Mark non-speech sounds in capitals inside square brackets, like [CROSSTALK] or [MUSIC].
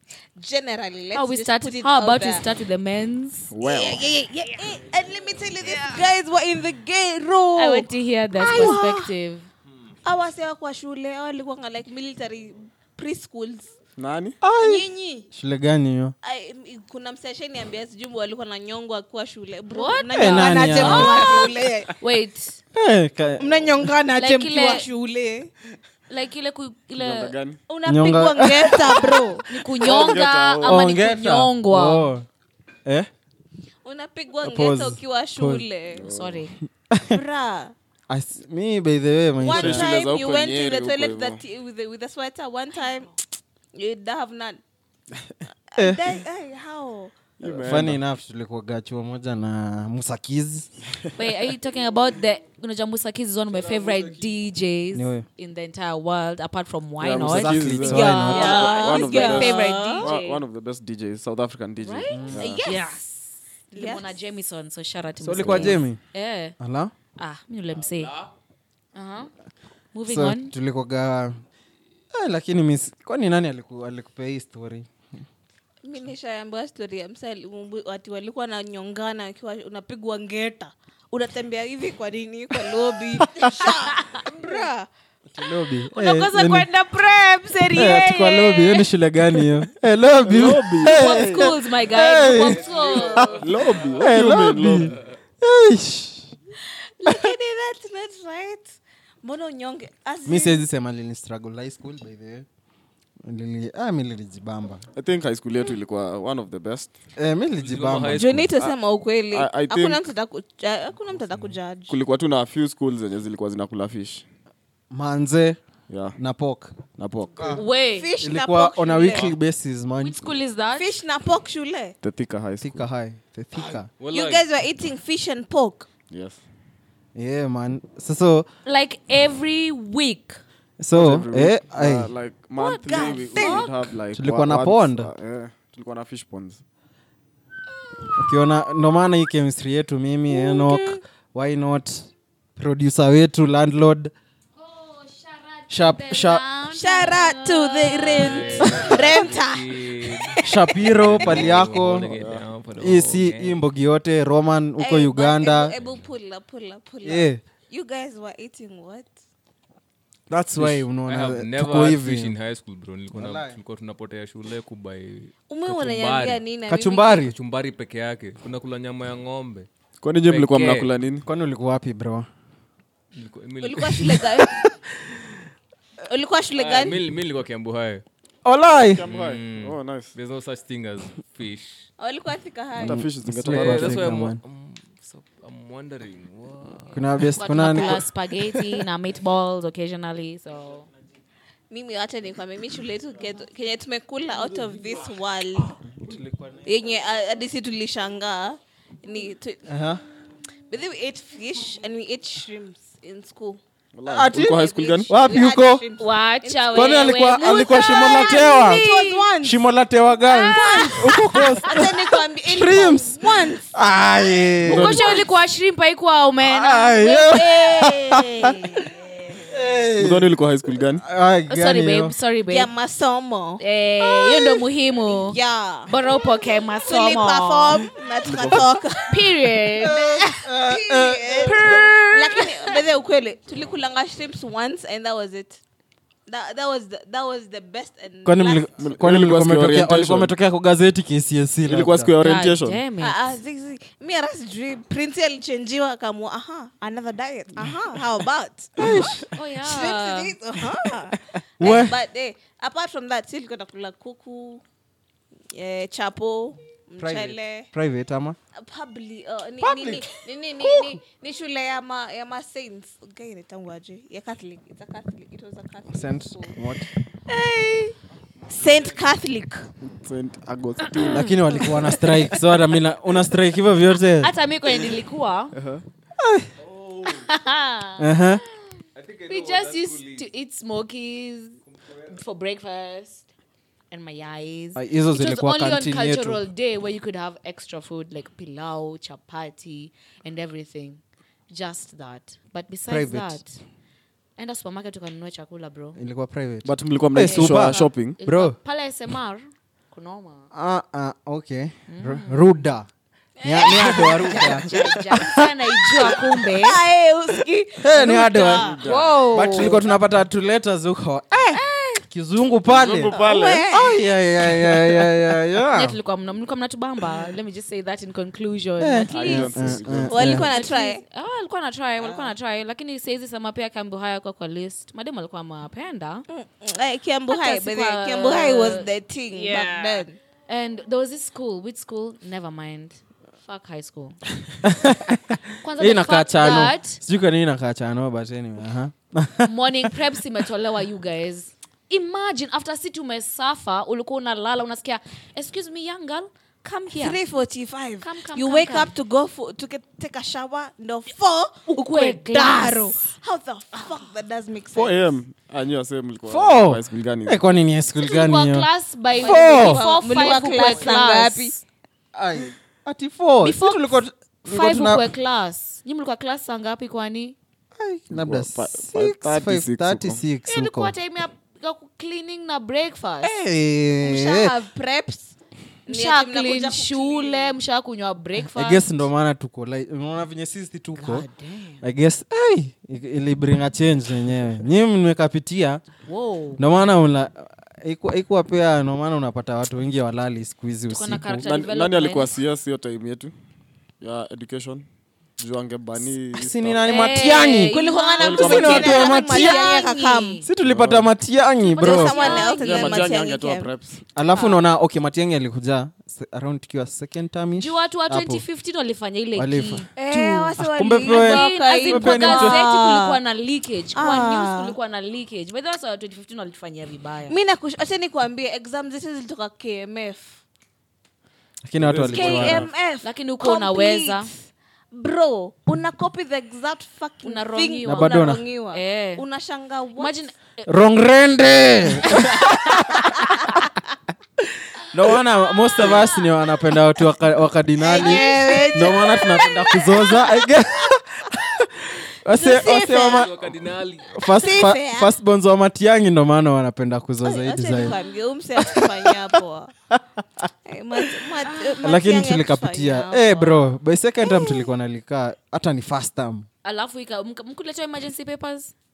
Generally, let's Hmm. How we just start? put it How out about we there. start with the men's? Yeah, well yeah, yeah, yeah. Eh, And let me tell you, these guys were in the gay row. I want to hear their perspective. Awasewa kwa shule, hawa walikuwa like military preschools. nani Oh, Nyinyi. shule gani hiyo I- m- kuna msesheni ambia sijumbu walikuwa na nyongo akiwa shule Bro, What? mnanyonga- Eh, nani anaje hawa? mkiwa shule? Wait. Eh, ka- mnanyongana aje Like ile- mkiwa shule Like ile ku, Namba ile gani unapigwa ngeta [LAUGHS] bro ni kunyonga ama ni Ongeza. kunyongwa. Oh. Eh? unapigwa Pause. ngeta ukiwa shule Sorry. bra As- mi by the way one maisha Sorry, shule za time you huko went to Nyeri the huko toilet hivyo. that with the, with the sweater one time you don't have none Dai- ai, how funny enough tulikuaga chuo moja na musakizi Wait, are you talking about the Unaja Musaki is one of my favorite DJs Niwe. in the entire world, apart from Why Yeah, Not? Musaki. Exactly, Yeah. it's why not? Yeah, One he's of the your best. favorite One, DJ. one of the best DJs, South African DJ. Yeah. Yes. Nilimwona Jamison, so shout out to so Musaki. ulikuwa jemi Eh. ala Ah, mi ule msee. Uh-huh. Moving so on. tulikuaga eh, lakini miss kwani nani aliku, alikupea hii story mi nishaambiwa stori ya msa wati walikuwa nanyongana akiwa unapigwa ngeta unatembea hivi kwa nini kwa lobi bra Kilobi. Eh, [LAUGHS] unakosa yani- kwenda prep Eh, tuko lobi hiyo ni shule gani [LAUGHS] hiyo Eh, lobi. Eh, Hey. [LAUGHS] serieyeoaoaoaoaoaoaoaoaoaoaoaoaoaoaoaoaoaoaoaoaoaoaoaoaoaoaoaoeiyo Lobby. What eh, do you mean, lobi. lobby? Eish. Lakini that's not right. Mbona unyonge? As mi in- siwezi sema lini struggle high school by the way Lili- ah, mi lilijibamba I think high school yetu ilikuwa one of the best. eh, mi lilijibamba high Juu ni tusema ukweli I- I hakuna think- mtu atakuja- hakuna mtu atakujudge. Kulikuwa tu na few schools zenye zilikuwa zinakula fish. manze Yeah. na pok Na pork. Ah. Fish na ilikuwa pork on a shule. weekly basis man Fish na pork shule. The thicker high school. thika high the thika You guys were eating fish and pork. Yes. yeah man so so, aaoaoaoaoaoaoaoaoaoaoaoaoaoaoaoaoaoaoaoaoaoe so Every eh, week. ai. Uh, like monthly God, we, we thank- would have like Tulikuwa wa- na once- pond. uh, eh, tulikuwa na fish ponds. ukiona ndo maana hii chemistry yetu mimi enok why not producer wetu landlord Shap- shap- Shout out to the rent. Renter. shapiro pali yako Wanna get down for the hii whole si hii mbogi yote roman huko Hey, uganda Eh, ebu- ebu pull up, pull up, pull up. Yeah. You guys were eating what? thats why I have unaona never tuko had fish in hivi high school bro Nilikuwa na- tulikuwa tunapotea shule kubai Ume Kachumbari. unaniambia nini na mimi- kachumbari chumbari peke yake kuna kula nyama ya ng'ombe Kwani je mlikuwa Pekee. mnakula nini? kwani ulikuwa wapi bro Nilikuwa- mi nilikuwa- Ulikuwa shule gani? Ulikuwa shule Ah, gani? mi- mi nilikuwa kiambu hayo olai Mm. Oh nice. there's no such thing as fish Ulikuwa thika hai. Hata fish zingetoka Like Yeah, wapi? that's why I'm- man. I'm so- I'm wondering, wow. kuna best kuna niko- mimi wacha nikwame mi shule yetu geto- kenye tumekula out of this world yenye ah, hadi si tulishangaa ni tu, Aha. but then we ate fish and we ate shrimps in school Wallahi, ulikuwa high school gani? wapi We had huko shrimps. kwani alikuwa alikuwa shimo la tewa It was once. shimo la tewa gani Ah, huko coast Acha nikwambie, it was Shrimps. once. Aye. Eh. Aye, yo. Hey. Mdhani ulikuwa high school gani? Aye, Oh, gani yo? ya masomo ndo Eh, muhimu ya bora upoke masomo tuliperform na [LAUGHS] Uh, tukatoka [LAUGHS] Period. lakini bedhe ukweli tulikulanga shrimps once and that was it that, that was the, that was the best and Kwani last- mli- kwani mlikuwa Ilikuwa siku ya mmetokea- orientation. walikuwa umetokea kwa gazeti kcsc Ilikuwa siku ya God orientation. damn it. Ah, ah, zig, zig. mi hata sijui prinsi alichenjiwa akamua aha another diet aha how about [LAUGHS] ah. Oh, yeah. Shrimps in it, [LAUGHS] aha. We. Eh, but eh, apart from that si tulikuwa nakula kuku eh, chapo mchele private ama Publi- oh, ni- Public? ni- ni- ni- ni- ni- ni shule ya ma- ya ma saints Guy inaitangwa aje? ya catholic It's a catholic it was a catholic Saint school. what? Hey. saint catholic Saint Augustine. lakini walikuwa na strike [LAUGHS] so hata mina una strike hivyo vyote hata mi kwenye nilikuwa Uh-huh. Aha. we just used to eat smokies for breakfast and my eyes Ah, hizo It was zilikuwa only on canteen yetu. cultural day where you could have extra food like pilau chapati and everything just that but besides Private. that enda supermarket ukanunua chakula bro ilikuwa private But mlikuwa Hey, super. mnaishwa shopping. Ilikuwa Bro. pale smr kunoma ah, ah, okay Mm. Ru- ruda ni a- ni ade wa [LAUGHS] ruda [LAUGHS] naijua kumbe Ah. Aye, usiki- Eh, ni ade wa Wow. but tulikuwa tunapata tuletas huko eh, kizungu pale Oh, Ai, ya, ya, ya, ya, ya, ya. Yeah, tulikuwa mna- mlikuwa mnatubamba let me just say that in conclusion Eh. at least walikuwa na try Ah, walikuwa na try walikuwa na try lakini saizi sema pia kambu haya kwa kwa list mademu alikuwa mapenda Eh, Kiambu Hata High, by the way, sikuwa- Kiambu High was the thing Yeah. back then. and there was this school which school never mind fuck high [LAUGHS] school kwanza hii the inakaa fact chano that sijui kwa nini inakaa chano but anyway, uh-huh. aha. morning preps imetolewa you guys imagine after si tumesafa ulikuwa unalala unasikia excuse me young girl come here 3:45. Come, come, You come, wake come. up to go for to get, take a shower ndo 4 Ukue ukwe glass. daro. How the fuck that does make sense? 4 a.m. Anyo asema [LAUGHS] mlikuwa Four. high school gani? Eh, kwani ni school Tulikuwa gani hiyo class by Four. Mlikuwa before five ukue class ngapi? class. Ai, ati four. Before Si tulikuwa tu- tulikuwa Five tuna- ukue class nyi mlikuwa class saa ngapi kwani Ai, labda Fi- fi- six, five, 36 huko. 36 Hiyo huko. ilikuwa time ya ya ku- cleaning na breakfast Eh, Usha have preps. Ni ati mnakuja mshaklin kuclean. shule mshakunywa breakfast I guess ndo maana tuko like, unaona venye sisi tuko God damn. I guess ai, ilibring a change yenyewe nyii mmekapitia Wow. ndo maana mla- iku- ikuwa pia ndo maana unapata watu wengi walali siku hizi Tuko na usiku character Nani- development. nani alikuwa cs hiyo time yetu ya education juu angebani si ni nani Eh, matiani Kulikuwa na Matiang'i. mtu Sisi ni watu wa Matiang'i. matiani si tulipata matiangi bro Someone else and Yeah, then Matiang'i came. alafu naona okay matiangi alikuja se- around tukiwa second termish juu watu wa Hapo. 2015 walifanya ile Walifa. Eh, wase Ah, kumbe waliiba pewe- kwa Ni- as in hiyo. kwa Pepe ni mtu- gazeti kulikuwa na leakage kwa Ah. news kulikuwa na leakage by the way sawa 2015 walifanyia vibaya mi nakuacha nikuambie exam zetu zilitoka kmf lakini watu walijuana. kmf Lakini huko unaweza. Complete. bro una copy the exact fucking Unarongiwa. thing, Na bado una- unarongiwa. Eh. unashanga what? imagine eh, [LAUGHS] rongrende ndo maana most of us ni wanapenda watu waka- wakadinali ndo maana tunapenda [LAUGHS] kuzoza I guess. Wase- wase wa ma- wakadinali first- Si fa- fair. first bonds wa matiangi ndo maana wanapenda kuzoza hii Acha design nikwambie, huyu msee akifanya [LAUGHS] poa. Eh, Mat- Ah. Mat- eh, lakini Matiang'i tulikapitia akifanya Eh, poa. bro by second Eh. time tulikuwa nalikaa hata ni first time alafu ika- mka- mkuletewa emergency papers